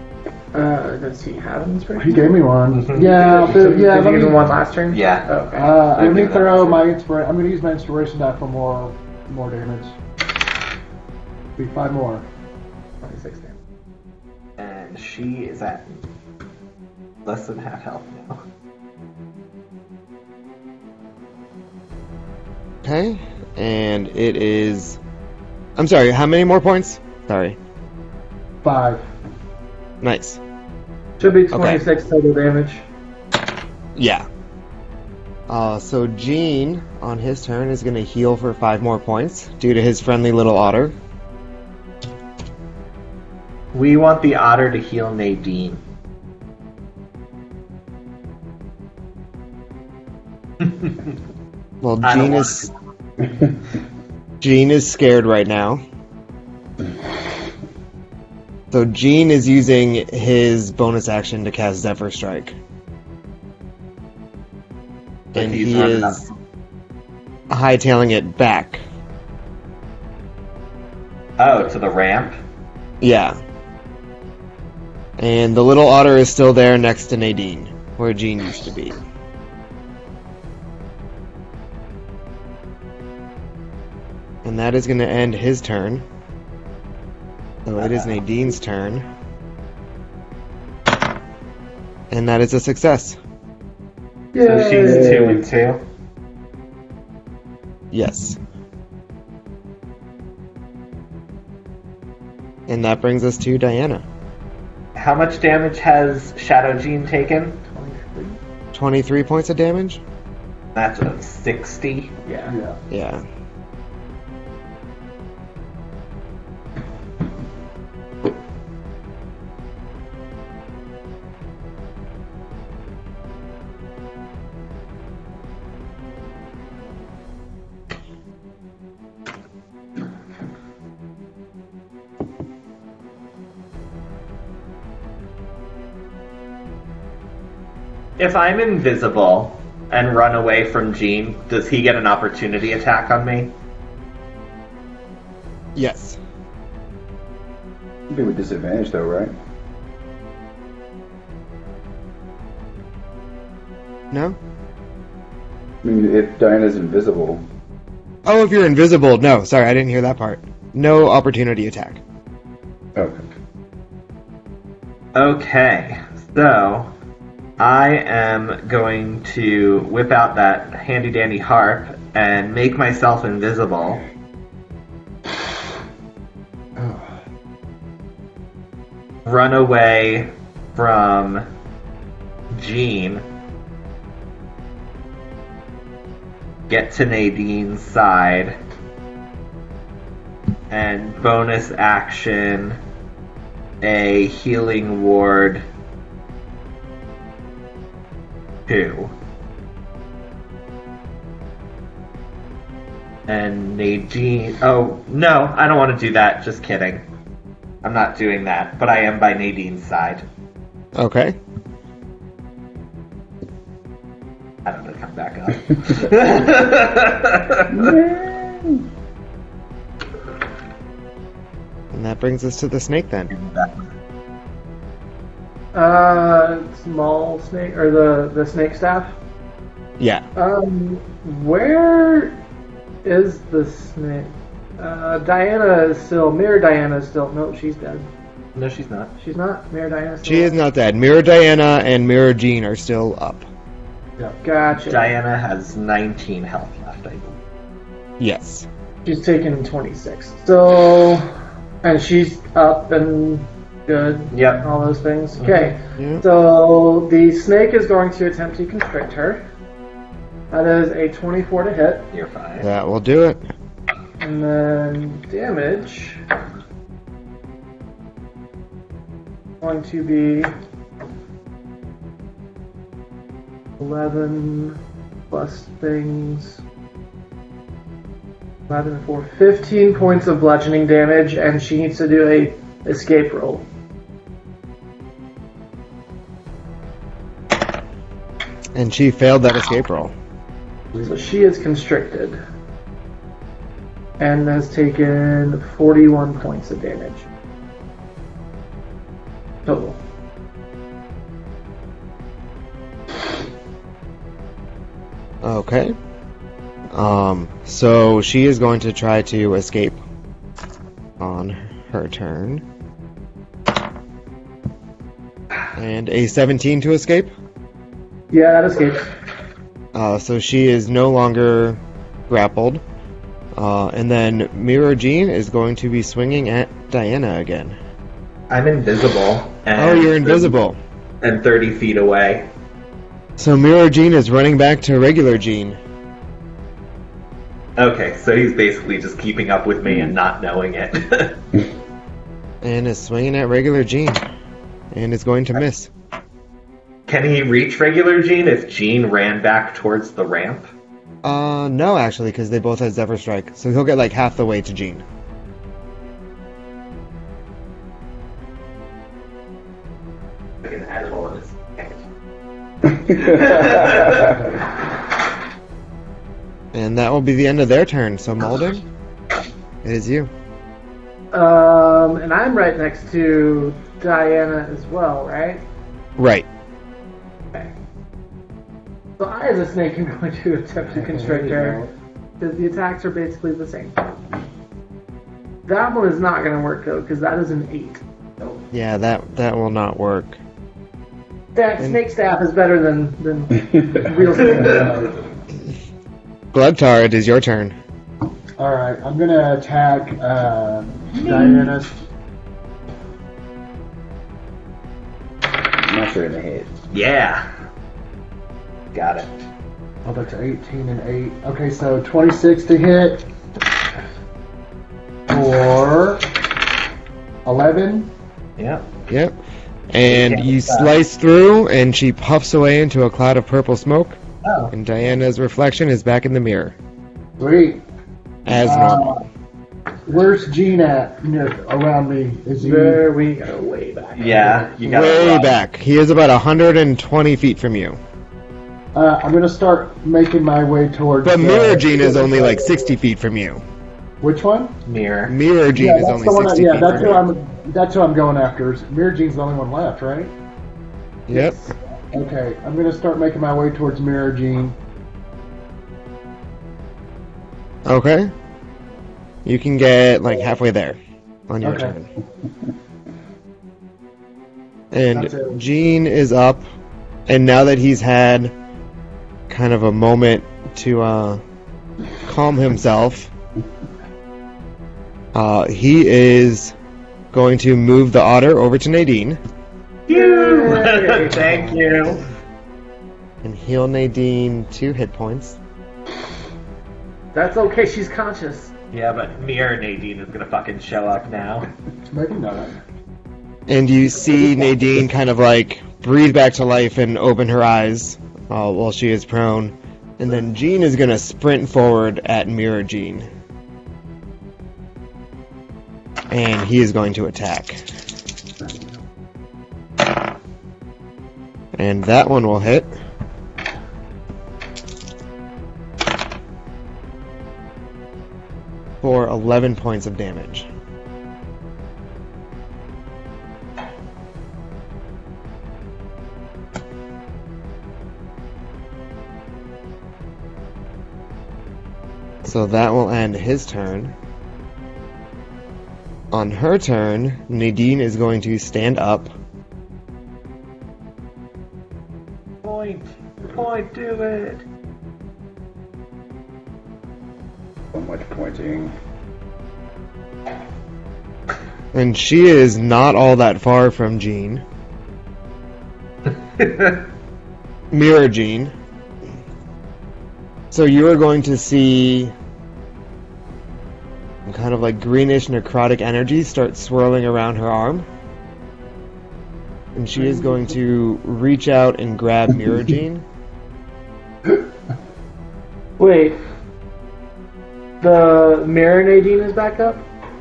Uh, does he have an inspiration? He gave me one. Mhm. Yeah, Mm-hmm. Did, but, yeah. did you Let me, give him one last turn? Yeah. Okay. uh, I'd let me give that throw one. my inspiration. I'm going to use my inspiration die for more, more damage. Be five more. 26 damage. And she is at less than half health now. Okay. And it is. I'm sorry, how many more points? Sorry. Five. Nice. Should be Okay. 26 total damage. Yeah. Uh, so Gene, on his turn, is going to heal for five more points due to his friendly little otter. We want the otter to heal Nadine. Well, I don't Gene want is Gene is scared right now. So Gene is using his bonus action to cast Zephyr Strike. But And he's he not is enough. hightailing it back. Oh, to the ramp? Yeah. And the little otter is still there next to Nadine, where Gene used to be. And that is going to end his turn. So it is Nadine's turn. And that is a success. So she's two and two. Yes. And that brings us to Diana. How much damage has Shadow Gene taken? 23? 23 points of damage? That's a 60. Yeah. Yeah. Yeah. If I'm invisible and run away from Gene, does he get an opportunity attack on me? Yes. You'd be with disadvantage though, right? No? I mean, if Diana's invisible, Oh, if you're invisible. No, sorry, I didn't hear that part. No opportunity attack. okay. Okay, so I am going to whip out that handy dandy harp and make myself invisible. Run away from Jean. Get to Nadine's side. And bonus action a healing ward two. And Nadine. Oh, no, I don't want to do that. Just kidding. I'm not doing that, but I am by Nadine's side. Okay. I don't know, come back up. And that brings us to the snake then. Uh, small snake, or the, the snake staff. Yeah. Um, where is the snake? Uh, Diana is still, Mirror Diana is still, no, she's dead. no, she's not. She's not, Mirror Diana's still She is not dead. Mirror Diana and Mirror Jean are still up. Gotcha. Diana has 19 health left, I believe. Yes. She's taken 26. So, and she's up and good. Yep. and All those things. Okay. Yeah. So the snake is going to attempt to constrict her. That is a 24 to hit, You're fine. That will do it. and then damage going to be 11 plus things. 11 for 15 points of bludgeoning damage, and she needs to do a escape roll. And she failed that escape roll. So she is constricted. And has taken 41 points of damage. Total. Okay. Um, so she is going to try to escape on her turn. And a 17 to escape. Yeah, that escapes. Uh, so she is no longer grappled. Uh, and then Mirror Jean is going to be swinging at Diana again. I'm invisible. And Oh, you're invisible. And 30 feet away. So Mirror Jean is running back to regular Jean. Okay, so he's basically just keeping up with me and not knowing it. And is swinging at regular Jean. And is going to miss. Can he reach regular Gene if Gene ran back towards the ramp? Uh, no, actually, because they both had Zephyr Strike. So he'll get like half the way to Jean. And that will be the end of their turn. So Malden, it is you. Um, and I'm right next to Diana as well, right? Right. So I, as a snake, am going to attempt to constrict her because the attacks are basically the same. That one is not going to work though because that is an eight. Yeah, that that will not work. That snake staff is better than than real snake staff. Glugtar, it is your turn. All right, I'm gonna attack uh, Diana's. I'm not sure gonna hit. Yeah. Got it. Oh, that's 18 and 8. Okay, so 26 to hit for 11. Yeah. Yep. And you uh, slice through, and she puffs away into a cloud of purple smoke. Oh. And Diana's reflection is back in the mirror, Sweet. as Uh, normal. Where's Gene at near, around me? Is he? There we go, way back. Yeah, you got Way it. Rob. back. He is about 120 feet from you. Uh, I'm gonna start making my way towards. But uh, Mirror Gene is only like 60 feet from you. Which one? Mirror. Mirror Gene yeah, is that's only the one. I, 60 yeah, feet that's from who you. I'm. That's who I'm going after. Is- Mirror Gene's the only one left, right? Yep. Okay, I'm gonna start making my way towards Mirror Gene. Okay. You can get like halfway there on your Okay. turn. That's it. And Gene is up, and now that he's had kind of a moment to uh, calm himself, uh, he is going to move the otter over to Nadine You. Thank you. and heal Nadine two hit points. That's okay. She's conscious. Yeah, but Mirror Nadine is gonna fucking show up now. Maybe not. and you see Nadine kind of like breathe back to life and open her eyes uh, while she is prone. And then Jean is going to sprint forward at Mirror Jean. And he is going to attack. And that one will hit. For 11 points of damage. So that will end his turn. On her turn, Nadine is going to stand up. Point. Point. Do it. So much pointing. And she is not all that far from Jean. Mirror Jean. So you are going to see kind of like greenish necrotic energy start swirling around her arm. And she is going to reach out and grab Mirror Jean. Wait. The mirror Nadine is back up.